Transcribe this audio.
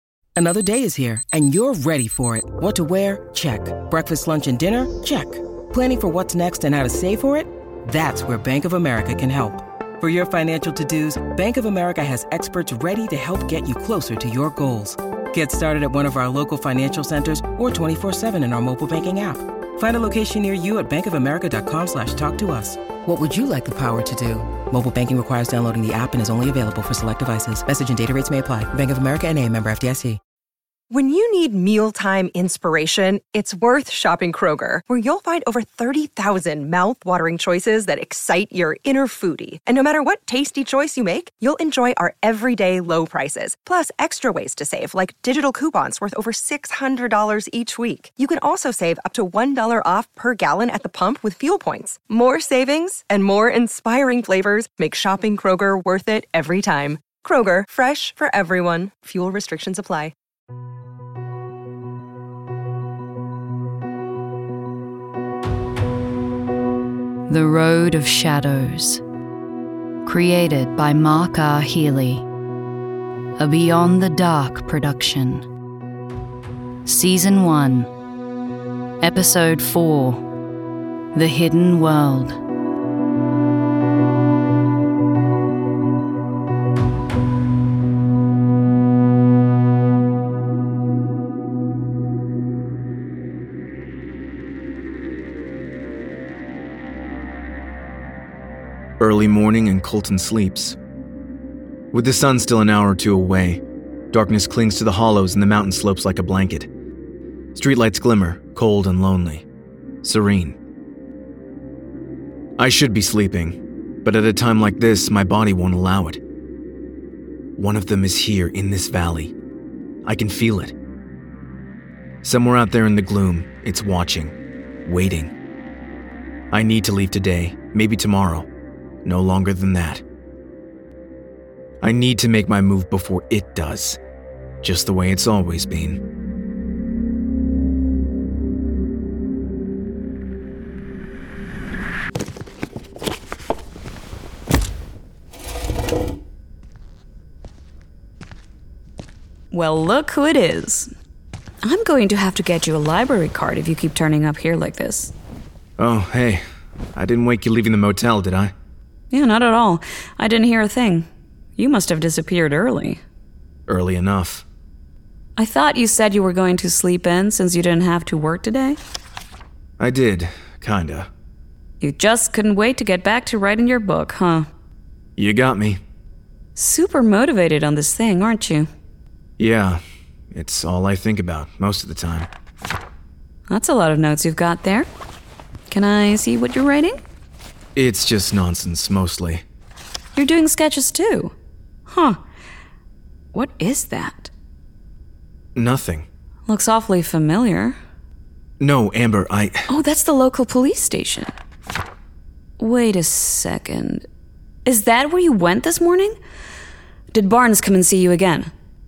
Another day is here, and you're ready for it. What to wear? Check. Breakfast, lunch, and dinner? Check. Planning for what's next and how to save for it? That's where Bank of America can help. For your financial to dos, Bank of America has experts ready to help get you closer to your goals. Get started at one of our local financial centers or 24-7 in our mobile banking app. Find a location near you at bankofamerica.com slash talk to us. What would you like the power to do? Mobile banking requires downloading the app and is only available for select devices. Message and data rates may apply. Bank of America and a member FDIC. When you need mealtime inspiration, it's worth shopping Kroger, where you'll find over 30,000 mouthwatering choices that excite your inner foodie. And no matter what tasty choice you make, you'll enjoy our everyday low prices, plus extra ways to save, like digital coupons worth over $600 each week. You can also save up to $1 off per gallon at the pump with fuel points. More savings and more inspiring flavors make shopping Kroger worth it every time. Kroger, fresh for everyone. Fuel restrictions apply. The Road of Shadows. Created by Mark R. Healy. A Beyond the Dark production. Season 1. Episode 4. The Hidden World. Early morning and Colton sleeps. With the sun still an hour or two away, darkness clings to the hollows and the mountain slopes like a blanket. Streetlights glimmer, cold and lonely, serene. I should be sleeping, but at a time like this, my body won't allow it. One of them is here in this valley. I can feel it. Somewhere out there in the gloom, it's watching, waiting. I need to leave today, maybe tomorrow, no longer than that. I need to make my move before it does, just the way it's always been. Well, look who it is. I'm going to have to get you a library card if you keep turning up here like this. Oh, hey, I didn't wake you leaving the motel, did I? Yeah, not at all. I didn't hear a thing. You must have disappeared early. Early enough. I thought you said you were going to sleep in since you didn't have to work today. I did, kinda. You just couldn't wait to get back to writing your book, huh? You got me. Super motivated on this thing, aren't you? Yeah, it's all I think about most of the time. That's a lot of notes you've got there. Can I see what you're writing? It's just nonsense mostly. You're doing sketches too. Huh. What is that? Nothing. Looks awfully familiar. No, Amber, I. Oh, that's the local police station. Wait a second. Is that where you went this morning? Did Barnes come and see you again?